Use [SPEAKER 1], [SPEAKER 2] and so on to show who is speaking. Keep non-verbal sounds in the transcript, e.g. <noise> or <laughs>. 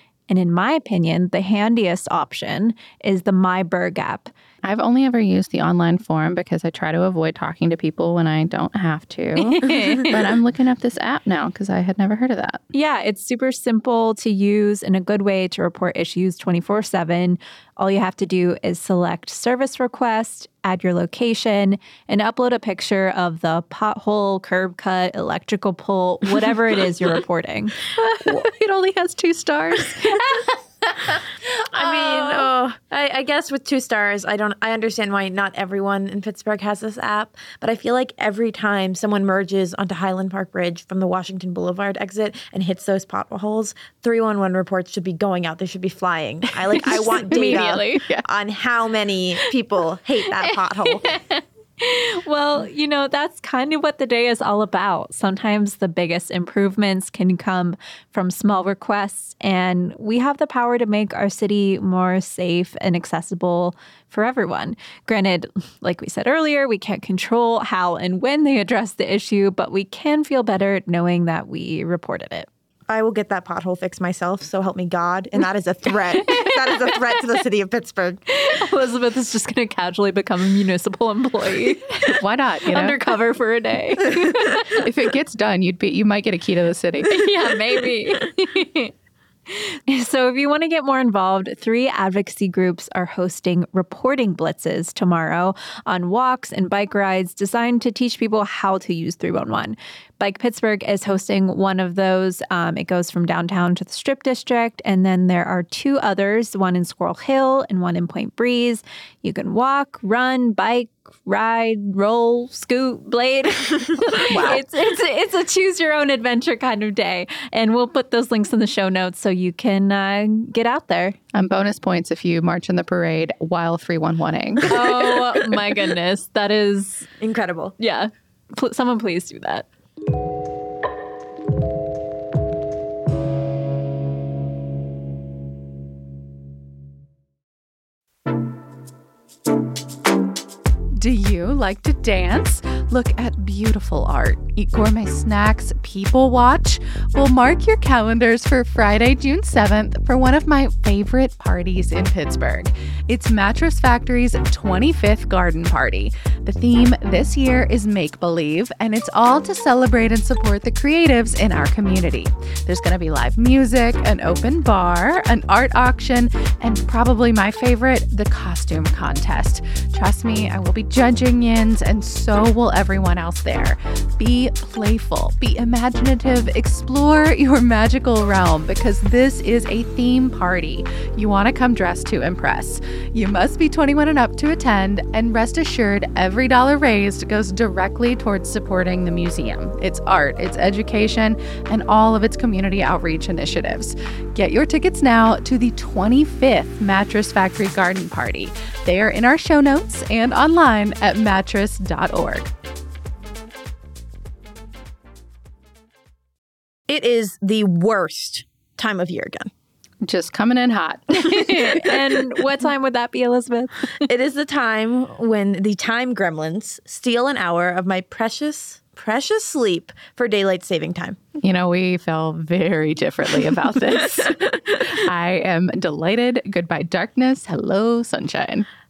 [SPEAKER 1] And in my opinion, the handiest option is the MyBurgh app.
[SPEAKER 2] I've only ever used the online form because I try to avoid talking to people when I don't have to. <laughs> but I'm looking up this app now because I had never heard of that.
[SPEAKER 1] Yeah, it's super simple to use and a good way to report issues 24 7. All you have to do is select service request, add your location, and upload a picture of the pothole, curb cut, electrical pole, whatever it is you're <laughs> reporting.
[SPEAKER 2] it only has two stars. <laughs>
[SPEAKER 3] I mean, um, oh, I, I guess with two stars, I don't. I understand why not everyone in Pittsburgh has this app, but I feel like every time someone merges onto Highland Park Bridge from the Washington Boulevard exit and hits those potholes, three one one reports should be going out. They should be flying. I like. I <laughs> want data
[SPEAKER 2] yeah.
[SPEAKER 3] on how many people hate that pothole. <laughs>
[SPEAKER 1] well, you know, that's kind of what the day is all about. Sometimes the biggest improvements can come from small requests, and we have the power to make our city more safe and accessible for everyone. Granted, like we said earlier, we can't control how and when they address the issue, but we can feel better knowing that we reported it.
[SPEAKER 3] I will get that pothole fixed myself, so help me God. And that is a threat. <laughs> that is a threat to the city of Pittsburgh.
[SPEAKER 1] Elizabeth is just going to casually become a municipal employee. <laughs>
[SPEAKER 2] Why not? You know?
[SPEAKER 1] Undercover for a day. <laughs>
[SPEAKER 2] if it gets done, you'd be you might get a key to the city.
[SPEAKER 1] yeah, maybe. <laughs> So, if you want to get more involved, three advocacy groups are hosting reporting blitzes tomorrow on walks and bike rides designed to teach people how to use 311. Bike Pittsburgh is hosting one of those. Um, it goes from downtown to the Strip District. And then there are two others one in Squirrel Hill and one in Point Breeze. You can walk, run, bike, ride, roll, scoot, blade. <laughs> wow. It's, it's, it's a choose your own adventure kind of day. And we'll put those links in the show notes so you can uh, get out there.
[SPEAKER 2] Um, bonus points if you march in the parade while 311ing.
[SPEAKER 1] oh <laughs> my goodness. That is
[SPEAKER 3] incredible.
[SPEAKER 1] Yeah. P- someone please do that.
[SPEAKER 2] Do you like to dance? Look at beautiful art, eat gourmet snacks, people watch? Well, mark your calendars for Friday, June 7th for one of my favorite parties in Pittsburgh. It's Mattress Factory's 25th garden party. The theme this year is make believe, and it's all to celebrate and support the creatives in our community. There's going to be live music, an open bar, an art auction, and probably my favorite, the costume contest. Trust me, I will be judging yins, and so will everyone else there. Be playful, be imaginative, explore your magical realm because this is a theme party. You want to come dressed to impress. You must be 21 and up to attend, and rest assured, every dollar raised goes directly towards supporting the museum, its art, its education, and all of its community outreach initiatives. Get your tickets now to the 25th Mattress Factory Garden Party. They are in our show notes and online at mattress.org.
[SPEAKER 3] It is the worst time of year again.
[SPEAKER 2] Just coming in hot. <laughs> <laughs>
[SPEAKER 1] and what time would that be, Elizabeth?
[SPEAKER 3] it is the time when the time gremlins steal an hour of my precious, precious sleep for daylight saving time.
[SPEAKER 2] You know, we feel very differently about <laughs> this. I am delighted. Goodbye, darkness. Hello, sunshine.